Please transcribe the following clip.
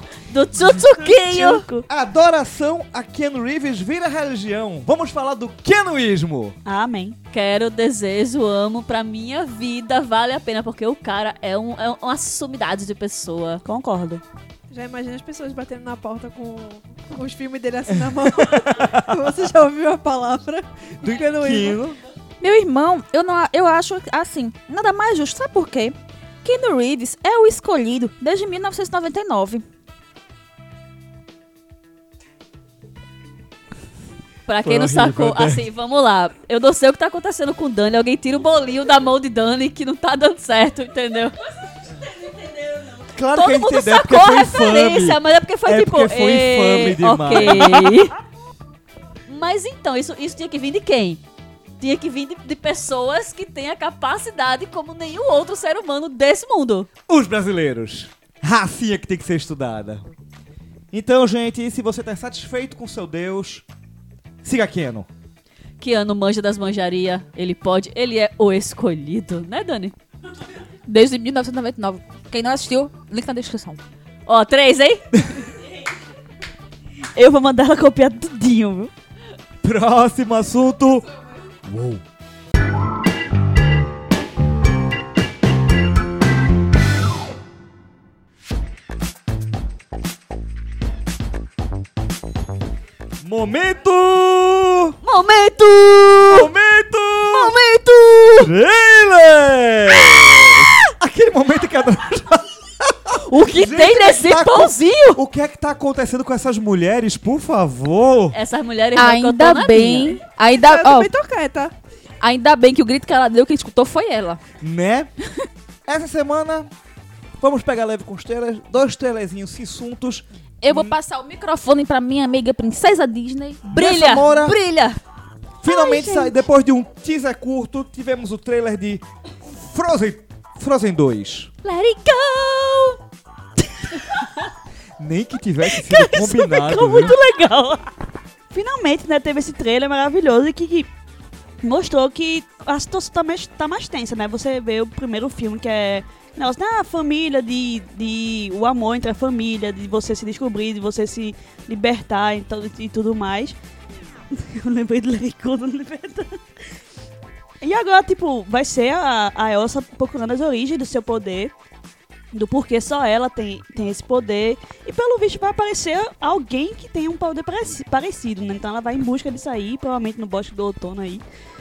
Do Tsutsukinho! Adoração a Keanu Reeves vira religião. Vamos falar do kenuísmo. Amém. Quero, desejo, amo pra minha vida, vale a pena, porque o cara é, um, é uma sumidade de pessoa. Concordo. Já imagina as pessoas batendo na porta com, com os filmes dele assim na mão. Você já ouviu a palavra? Do Keanu. Meu irmão, eu, não, eu acho assim, nada mais justo. Sabe por quê? Keanu Reeves é o escolhido desde 1999. Pra quem não sacou, assim, vamos lá. Eu não sei o que tá acontecendo com o Dani. Alguém tira o bolinho da mão de Dani que não tá dando certo, entendeu? Claro que Todo mundo entendeu, é sacou a referência, infame. mas é porque foi É tipo. porque foi "Ê, infame demais." Ok. mas então, isso, isso tinha que vir de quem? Tinha que vir de, de pessoas que têm a capacidade como nenhum outro ser humano desse mundo. Os brasileiros. Racinha que tem que ser estudada. Então, gente, se você tá satisfeito com seu Deus, siga Keno. Que ano manja das manjarias, ele pode, ele é o escolhido, né, Dani? Desde 1999. Quem não assistiu, link na descrição. Ó, três, hein? Eu vou mandar ela copiar tudinho, viu? Próximo assunto. Uou. Momento! Momento! Momento! Momento! Trailer! Aquele momento que a dona O que Gente, tem nesse tá com- pãozinho? O que é que tá acontecendo com essas mulheres, por favor? Essas mulheres Ainda bem. minha. Ainda, Eu ó, quieta. ainda bem que o grito que ela deu, que escutou, foi ela. Né? Essa semana, vamos pegar leve com os trailers. Dois trailerzinhos assuntos. Eu vou passar o microfone pra minha amiga princesa Disney. Brilha! Brilha! Finalmente, sai, depois de um teaser curto, tivemos o trailer de Frozen, Frozen 2. Let it go! Nem que tivesse sido combinado. Ficou viu? muito legal. Finalmente, né, teve esse trailer maravilhoso e que, que mostrou que a situação tá mais, tá mais tensa, né? Você vê o primeiro filme que é negócio da família, de, de o amor entre a família, de você se descobrir, de você se libertar e, e tudo mais. Eu lembrei do Lericô do Libertar. E agora, tipo, vai ser a, a Elsa procurando as origens do seu poder, do porquê só ela tem, tem esse poder. E pelo visto vai aparecer alguém que tem um poder pareci- parecido, né? Então ela vai em busca disso aí, provavelmente no bosque do outono aí.